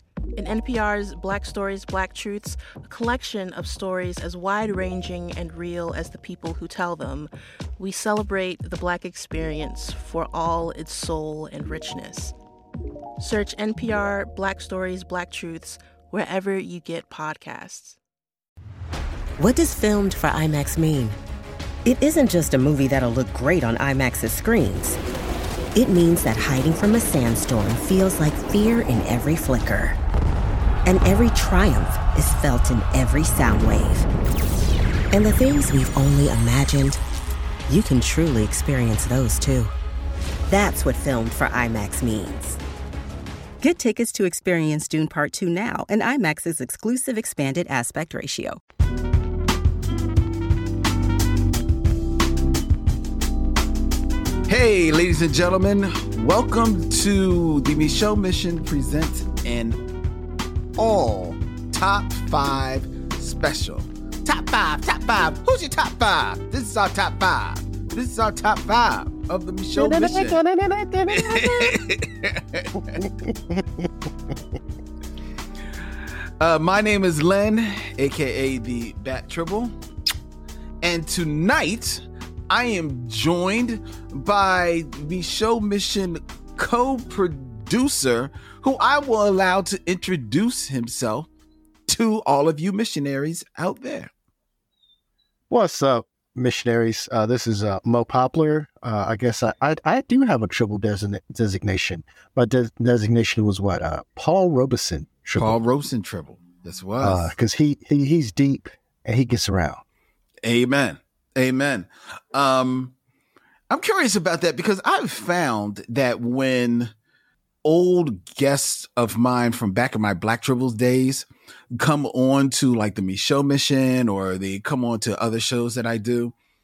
In NPR's Black Stories, Black Truths, a collection of stories as wide ranging and real as the people who tell them, we celebrate the Black experience for all its soul and richness. Search NPR Black Stories, Black Truths wherever you get podcasts. What does filmed for IMAX mean? It isn't just a movie that'll look great on IMAX's screens. It means that hiding from a sandstorm feels like fear in every flicker. And every triumph is felt in every sound wave. And the things we've only imagined, you can truly experience those too. That's what filmed for IMAX means. Get tickets to experience Dune Part 2 now and IMAX's exclusive expanded aspect ratio. Hey, ladies and gentlemen, welcome to the Micheaux Mission Presents an all top five special. Top five, top five. Who's your top five? This is our top five. This is our top five of the Micheaux Mission. uh, my name is Len, aka the Bat Tribble, and tonight I am joined by the show Mission co-producer, who I will allow to introduce himself to all of you missionaries out there. What's up, missionaries? Uh, this is uh, Mo Poplar. Uh, I guess I, I, I do have a triple design- designation. My de- designation was what? Uh, Paul Robeson. Triple. Paul Robeson triple. That's what. Because he, he he's deep and he gets around. Amen. Amen. Um, I'm curious about that because I've found that when old guests of mine from back in my Black Tribbles days come on to like the Micheaux Mission or they come on to other shows that I do,